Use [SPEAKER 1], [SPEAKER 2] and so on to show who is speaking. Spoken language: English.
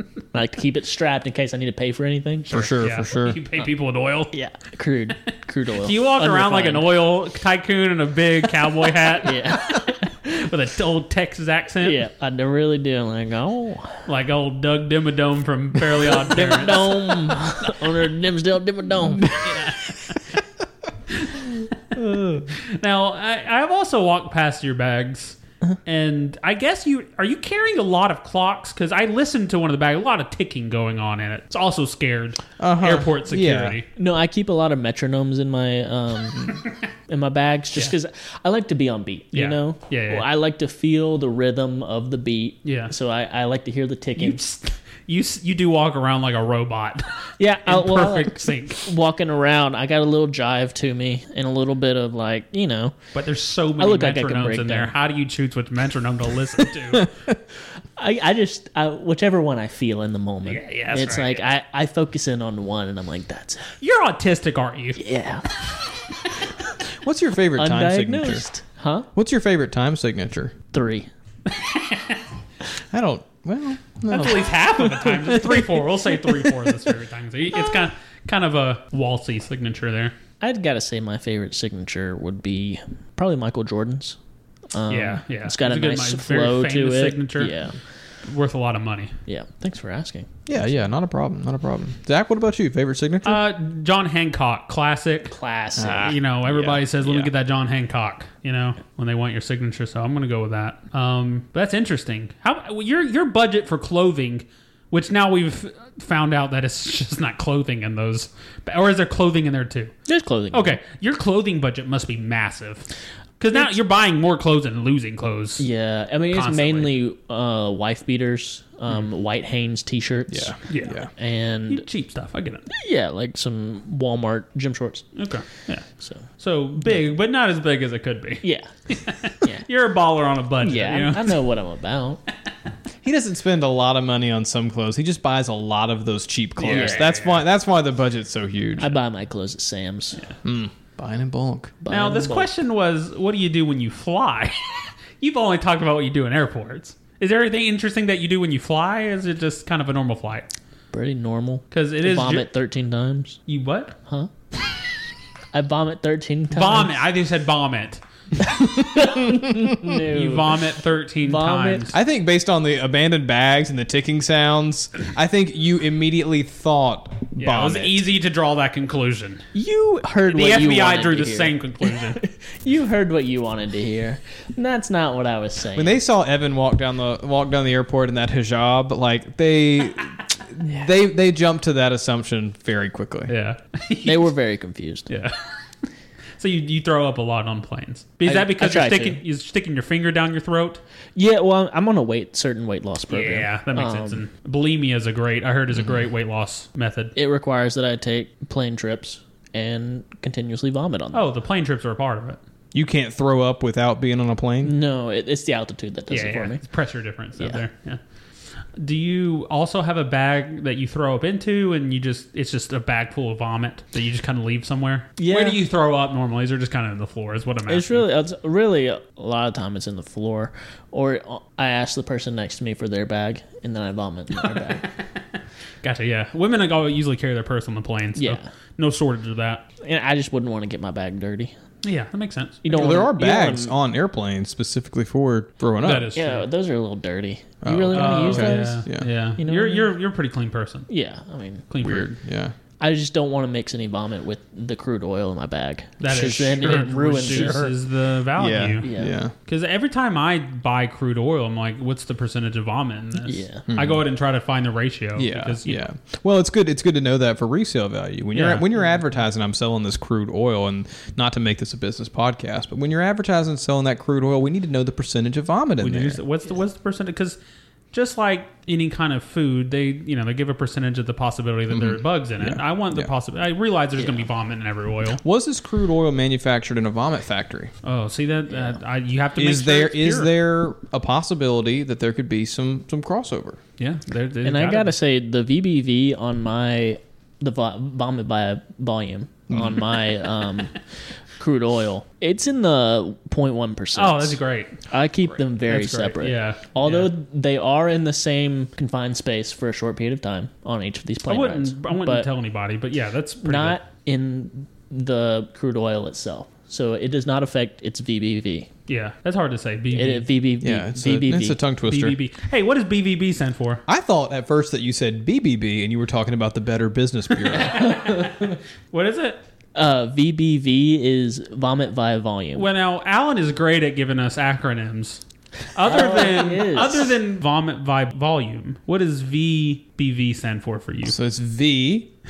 [SPEAKER 1] I like to keep it strapped in case I need to pay for anything.
[SPEAKER 2] For sure,
[SPEAKER 3] Yeah.
[SPEAKER 2] for sure.
[SPEAKER 3] You pay people with oil.
[SPEAKER 1] Yeah, crude, crude oil.
[SPEAKER 3] Do you walk around like an
[SPEAKER 1] Unrefined.
[SPEAKER 3] oil tycoon in a big cowboy hat
[SPEAKER 1] Yeah,
[SPEAKER 3] with an old Texas accent?
[SPEAKER 1] yeah. I d- really do. I'm like, oh,
[SPEAKER 3] Like old Doug Dimmadome from Fairly Odd Parents.
[SPEAKER 1] dome, owner of Dimsdale Dimmer Dome.
[SPEAKER 3] Now, I, I've also walked past your bags,
[SPEAKER 1] Uh-huh.
[SPEAKER 3] and I guess you are you carrying a lot of clocks? Because I listened to one of the bags, a lot of ticking going on in it. It's also scared
[SPEAKER 1] Uh-huh.
[SPEAKER 3] airport security.
[SPEAKER 1] No, I keep a lot of metronomes in my um in my bags just because I like to be on beat. You
[SPEAKER 3] Yeah.
[SPEAKER 1] know,
[SPEAKER 3] Yeah, yeah, yeah.
[SPEAKER 1] I like to feel the rhythm of the beat.
[SPEAKER 3] Yeah.
[SPEAKER 1] So I, I like to hear the
[SPEAKER 3] You
[SPEAKER 1] ticking.
[SPEAKER 3] s You, s- you do walk around like a robot.
[SPEAKER 1] yeah. I, Oh, well, I like
[SPEAKER 3] Perfect sync.
[SPEAKER 1] walking around. I got a little jive to me and a little bit of like you know.
[SPEAKER 3] But there's so many
[SPEAKER 1] look like I could
[SPEAKER 3] metronomes
[SPEAKER 1] break
[SPEAKER 3] in there.
[SPEAKER 1] down.
[SPEAKER 3] How do you choose which metronome to listen to?
[SPEAKER 1] I, I just I, whichever one I feel in the moment.
[SPEAKER 3] Yeah, yeah, that's
[SPEAKER 1] it's
[SPEAKER 3] right.
[SPEAKER 1] like I, I focus in on one and I'm like that's it.
[SPEAKER 3] You're autistic, aren't you?
[SPEAKER 1] yeah
[SPEAKER 2] What's your favorite time signature?
[SPEAKER 1] undiagnosed, huh?
[SPEAKER 2] What's your favorite time signature?
[SPEAKER 1] Three.
[SPEAKER 2] I don't, well, no.
[SPEAKER 3] That's at least half of the time. It's three four. We'll say three four this favorite time. So It's kind of, kind of a waltzy signature there.
[SPEAKER 1] I'd gotta say my favorite signature would be probably Michael Jordan's. Um,
[SPEAKER 3] Yeah, yeah.
[SPEAKER 1] It's got
[SPEAKER 3] It's
[SPEAKER 1] a
[SPEAKER 3] a good-
[SPEAKER 1] nice
[SPEAKER 3] my very
[SPEAKER 1] flow to
[SPEAKER 3] famous
[SPEAKER 1] it.
[SPEAKER 3] signature.
[SPEAKER 1] Yeah,
[SPEAKER 3] Worth a lot of money.
[SPEAKER 1] yeah. Thanks for asking.
[SPEAKER 2] Yeah, yeah, not a problem, not a problem. Zach, what about you? Favorite signature?
[SPEAKER 3] Uh, John Hancock, classic.
[SPEAKER 1] Classic.
[SPEAKER 3] you know, everybody
[SPEAKER 2] yeah,
[SPEAKER 3] says, "Let me
[SPEAKER 2] yeah.
[SPEAKER 3] get that John Hancock." You know, when they want your signature, so I'm going to go with that. Um, but that's interesting. How your your budget for clothing, which now we've found out that it's just not clothing in those, or is there clothing in there too?
[SPEAKER 1] There's clothing.
[SPEAKER 3] Okay, your clothing budget must be massive because now you're buying more clothes and losing clothes.
[SPEAKER 1] Yeah, I mean it's
[SPEAKER 3] Constantly. Hmm.
[SPEAKER 1] mainly uh, wife beaters, um, white Hanes t-shirts,
[SPEAKER 2] yeah,
[SPEAKER 3] yeah. Hmm.
[SPEAKER 1] and
[SPEAKER 3] cheap stuff. I get it.
[SPEAKER 1] yeah, like some Walmart gym shorts.
[SPEAKER 3] Okay, yeah.
[SPEAKER 1] So
[SPEAKER 3] So big, but not as big as it could be.
[SPEAKER 1] yeah,
[SPEAKER 3] You're a baller on a budget.
[SPEAKER 1] yeah.
[SPEAKER 3] you know?
[SPEAKER 1] I, I know what I'm about.
[SPEAKER 2] He doesn't spend a lot of money on some clothes. He just buys a lot of those cheap clothes.
[SPEAKER 3] Yeah.
[SPEAKER 2] that's why. That's why the budget's so huge.
[SPEAKER 1] I buy my clothes at Sam's.
[SPEAKER 2] Buying in bulk.
[SPEAKER 3] Now, this question was what do you do when you fly? You've only talked about what you do in airports. Is there anything interesting that you do when you fly? Is it just kind of a normal flight?
[SPEAKER 1] Pretty normal.
[SPEAKER 3] 'Cause it is ju-
[SPEAKER 1] vomit thirteen times.
[SPEAKER 3] You what?
[SPEAKER 1] I vomit thirteen times.
[SPEAKER 3] Vomit. I just said vomit.
[SPEAKER 1] No.
[SPEAKER 3] You vomit 13
[SPEAKER 1] Vomit.
[SPEAKER 3] times.
[SPEAKER 2] I think based on the abandoned bags and the ticking sounds, I think you immediately thought
[SPEAKER 3] Yeah, it was
[SPEAKER 2] vomit.
[SPEAKER 3] easy to draw that conclusion.
[SPEAKER 1] you heard
[SPEAKER 3] The
[SPEAKER 1] what you
[SPEAKER 3] FBI
[SPEAKER 1] wanted
[SPEAKER 3] drew
[SPEAKER 1] to
[SPEAKER 3] the
[SPEAKER 1] hear.
[SPEAKER 3] same conclusion.
[SPEAKER 1] You heard what you wanted to hear. And that's not what I was saying.
[SPEAKER 2] When they saw Evan walk down the walk down the airport in that hijab, like they they they jumped to that assumption very quickly.
[SPEAKER 3] yeah.
[SPEAKER 1] They were very confused.
[SPEAKER 3] yeah. So you, you throw up a lot on planes. Is that because
[SPEAKER 1] I
[SPEAKER 3] you're
[SPEAKER 1] try
[SPEAKER 3] sticking,
[SPEAKER 1] to.
[SPEAKER 3] you're sticking your finger down your throat?
[SPEAKER 1] Yeah, well, I'm on a weight certain weight loss program.
[SPEAKER 3] Yeah, that makes sense.
[SPEAKER 1] Um,
[SPEAKER 3] And bulimia is a great, I heard,
[SPEAKER 1] mm-hmm.
[SPEAKER 3] is a great weight loss method.
[SPEAKER 1] It requires that I take plane trips and continuously vomit on them.
[SPEAKER 3] Oh, the plane trips are a part of it.
[SPEAKER 2] You can't throw up without being on a plane.
[SPEAKER 1] No, it, it's the altitude that does
[SPEAKER 3] yeah,
[SPEAKER 1] it
[SPEAKER 3] yeah.
[SPEAKER 1] for me.
[SPEAKER 3] It's pressure difference up
[SPEAKER 1] Yeah.
[SPEAKER 3] there. Yeah. Do you also have a bag that you throw up into, and you just it's just a bag full of vomit that you just kind of leave somewhere?
[SPEAKER 1] Yeah.
[SPEAKER 3] Where do you throw up normally? Is there just kind of on the floor? Is what I'm asking.
[SPEAKER 1] It's really, it's really a lot of time it's in the floor, or I ask the person next to me for their bag, and then I vomit in their bag.
[SPEAKER 3] gotcha. Yeah, women like, all usually carry their purse on the plane. So
[SPEAKER 1] Yeah.
[SPEAKER 3] no shortage of that.
[SPEAKER 1] And I just wouldn't want to get my bag dirty.
[SPEAKER 3] Yeah, that makes sense.
[SPEAKER 1] You don't.
[SPEAKER 2] Well, there are
[SPEAKER 1] wanna- you don't
[SPEAKER 2] bags
[SPEAKER 1] wanna-
[SPEAKER 2] on airplanes specifically for throwing up.
[SPEAKER 3] That is
[SPEAKER 1] Oh, Yeah,
[SPEAKER 3] true.
[SPEAKER 1] those are a little dirty. You really want to use
[SPEAKER 2] Oh, okay.
[SPEAKER 1] those?
[SPEAKER 3] Yeah,
[SPEAKER 2] Yeah.
[SPEAKER 3] yeah.
[SPEAKER 1] You know
[SPEAKER 3] you're
[SPEAKER 1] what I mean?
[SPEAKER 3] you're you're a pretty clean person.
[SPEAKER 1] Yeah, I mean,
[SPEAKER 3] Clean
[SPEAKER 2] weird.
[SPEAKER 3] person.
[SPEAKER 2] Yeah.
[SPEAKER 1] I just don't want to mix any vomit with the crude oil in my bag.
[SPEAKER 3] That is
[SPEAKER 1] Because then
[SPEAKER 3] sure
[SPEAKER 1] it ruins it.
[SPEAKER 3] reduces the value.
[SPEAKER 2] Yeah.
[SPEAKER 1] Yeah.
[SPEAKER 2] Yeah.
[SPEAKER 3] Because every time I buy crude oil, I'm like, what's the percentage of vomit in this?
[SPEAKER 1] Yeah.
[SPEAKER 3] I go ahead and try to find the ratio.
[SPEAKER 2] Hmm. Yeah,
[SPEAKER 3] Because, you
[SPEAKER 2] yeah. Well, it's good. It's good to know that for resale value. When you're
[SPEAKER 3] Yeah.
[SPEAKER 2] when you're advertising, I'm selling this crude oil, and not to make this a business podcast, but when you're advertising and selling that crude oil, we need to know the percentage of vomit in
[SPEAKER 3] Would you
[SPEAKER 2] there.
[SPEAKER 3] just- what's the what's the percentage? Because just like any kind of food, they you know they give a percentage of the possibility that there are bugs in it. I want the
[SPEAKER 2] Mm-hmm. Yeah.
[SPEAKER 3] possibility. I realize there's going to be vomit in every oil.
[SPEAKER 2] Was this crude oil manufactured in a vomit factory?
[SPEAKER 3] Oh, see that uh, I, you have to.
[SPEAKER 2] Is
[SPEAKER 3] make sure
[SPEAKER 2] there
[SPEAKER 3] it's
[SPEAKER 2] is
[SPEAKER 3] pure.
[SPEAKER 2] there a possibility that there could be some some crossover?
[SPEAKER 3] Yeah, there, there's
[SPEAKER 1] And I
[SPEAKER 3] gotta
[SPEAKER 1] gotta
[SPEAKER 3] be.
[SPEAKER 1] say, the VBV on my the vo- vomit by volume
[SPEAKER 3] Mm-hmm.
[SPEAKER 1] on my um, crude oil, it's in the 0.1 percent.
[SPEAKER 3] Oh, that's great.
[SPEAKER 1] I keep them very
[SPEAKER 3] That's great.
[SPEAKER 1] separate.
[SPEAKER 3] Yeah.
[SPEAKER 1] Although
[SPEAKER 3] Yeah.
[SPEAKER 1] they are in the same confined space for a short period of time on each of these
[SPEAKER 3] I
[SPEAKER 1] plane
[SPEAKER 3] wouldn't.
[SPEAKER 1] rides,
[SPEAKER 3] I wouldn't
[SPEAKER 1] but
[SPEAKER 3] tell anybody, but yeah, that's pretty
[SPEAKER 1] not in the crude oil itself. So it does not affect its VBV.
[SPEAKER 3] good. Yeah, that's hard to say. BB,
[SPEAKER 1] It, VBV.
[SPEAKER 2] Yeah, it's, a,
[SPEAKER 1] VBV.
[SPEAKER 2] it's a tongue twister.
[SPEAKER 3] BBB. Hey, what does BBB stand for?
[SPEAKER 2] I thought at first that you said BBB and you were talking about the Better Business Bureau.
[SPEAKER 3] What is it?
[SPEAKER 1] Uh, VBV is vomit via volume.
[SPEAKER 3] Well, now Alan is great at giving us acronyms. Other than
[SPEAKER 1] is.
[SPEAKER 3] other than vomit by volume, what does VBV stand for for you?
[SPEAKER 2] so it's V